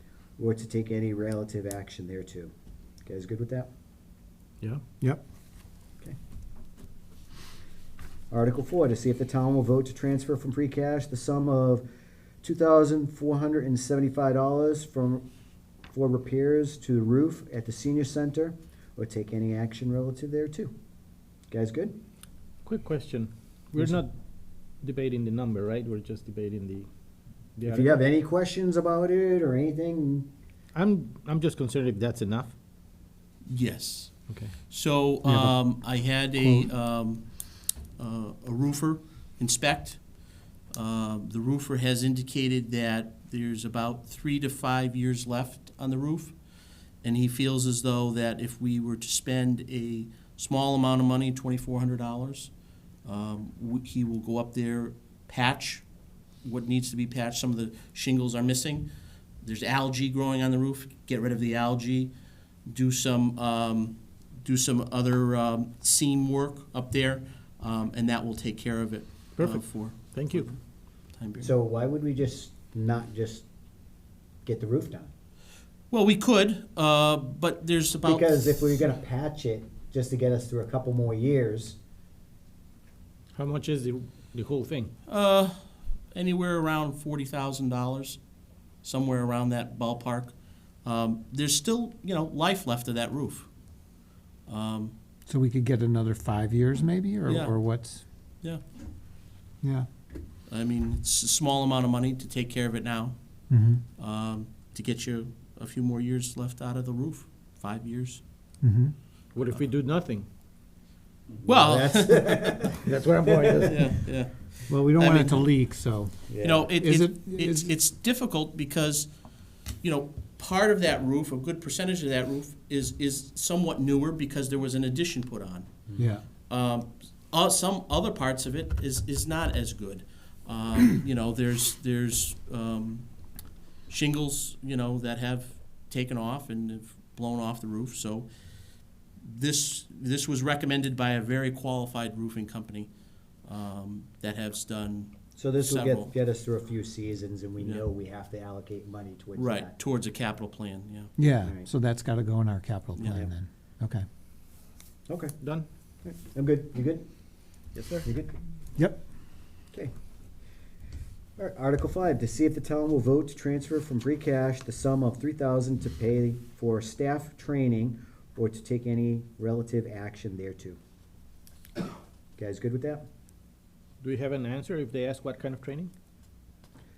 or to take any relative action thereto. You Guys good with that? Yeah. Yep. Okay. Article four, to see if the town will vote to transfer from free cash the sum of two thousand four hundred and seventy-five dollars from, for repairs to the roof at the senior center or take any action relative thereto. Guys good? Quick question. We're Yes, sir. not debating the number, right? We're just debating the. the If you have article. any questions about it or anything, I'm, I'm just concerned if that's enough. Yes. Okay. So um, I had a um, uh, a roofer inspect. Uh, The roofer has indicated that there's about three to five years left on the roof. And he feels as though that if we were to spend a small amount of money, twenty-four hundred dollars, um, he will go up there, patch what needs to be patched. Some of the shingles are missing. There's algae growing on the roof. Get rid of the algae. Do some um, do some other um, seam work up there, um, and that will take care of it. uh, Perfect. for Thank you. time period. so why would we just not just get the roof done? well, we could, uh, but there's about Because if we we're gonna patch it just to get us through a couple more years, How much is the, the whole thing? Uh, anywhere around forty thousand dollars, somewhere around that ballpark. Um, there's still, you know, life left of that roof. Um, So we could get another five years maybe, or, Yeah. or what's, yeah, yeah. I mean, it's a small amount of money to take care of it now, Mm-hmm, um, to get you a few more years left out of the roof, five years. mm-hmm. What if we do nothing? Well, that's, That's where I'm going. yeah, yeah. Well, we don't I want it mean- to leak, so, You know, it, Is it, it- it's, is- it's difficult because, you know, part of that roof, a good percentage of that roof is, is somewhat newer because there was an addition put on. yeah. Um, uh, some other parts of it is, is not as good. Um, you know, there's, there's, um, shingles, you know, that have taken off and have blown off the roof, so this, this was recommended by a very qualified roofing company, um, that has done, so this will Several. get, get us through a few seasons and we Yeah. know we have to allocate money towards right, that. towards a capital plan, yeah. Yeah, Right. so that's gotta go in our capital Yeah. plan then, okay. Okay, Done? I'm good, you good, Yes, sir. you good? Yep. Okay. All right, Article five, to see if the town will vote to transfer from free cash the sum of three thousand to pay for staff training or to take any relative action thereto. Guys good with that? Do we have an answer if they ask what kind of training?